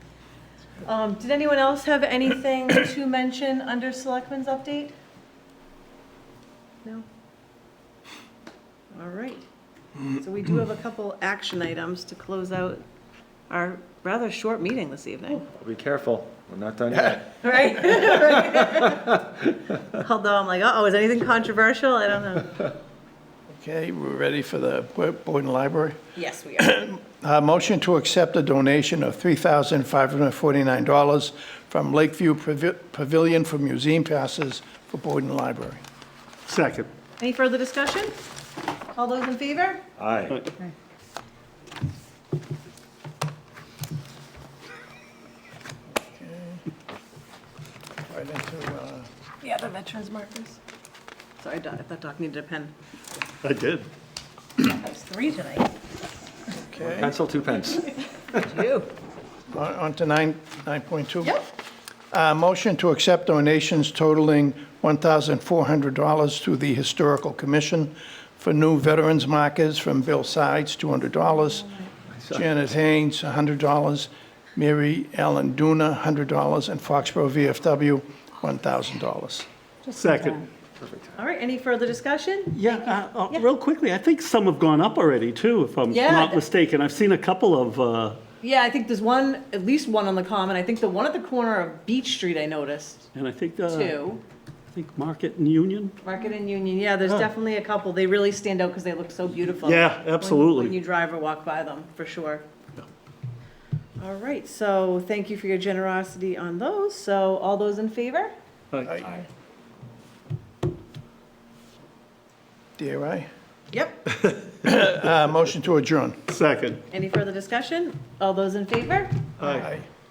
Um, Did anyone else have anything to mention under Selectmen's update? No? All right. So we do have a couple action items to close out our rather short meeting this evening, Be careful, we're not done yet. Oh, right? Although I'm like, uh-oh, is anything controversial? I don't know. Okay, we're ready for the Bo- Boyden Library. Yes, we are. Uh, Motion to accept a donation of $3,549 from Lakeview Pavi- Pavilion for museum passes for Boyden Library. Second. Any further discussion? All those in favor? Aye. Right into, uh, Yeah, the veterans markers. Sorry, Doc, that doc needed a pen. I did. That's three tonight. Okay, Pencil, two pence. You. on Uh, on to nine 9.2. Yep. Uh, Motion to accept donations totaling $1,400 to the Historical Commission for new veterans markers from Bill Sides, $200, Janet Haynes, $100, Mary Ellen Duna, $100, and Foxborough VFW, $1,000. Second. All right, any further discussion? Yeah, uh, uh, real quickly, I think some have gone up already too, if I'm Yeah. not mistaken. I've seen a couple of, uh, Yeah, I think there's one, at least one on the common. I think the one at the corner of Beach Street I noticed, and I think, uh, I too. think Market and Union. Market and Union, yeah, there's Huh. definitely a couple. They really stand out because they look so beautiful. Yeah, when- absolutely. When you drive or walk by them, for sure. All right, so thank you for your generosity on those. So all those in favor? Aye. Dare I? Yep. Uh, Motion to adjourn. Second. Any further discussion? All those in favor? Aye.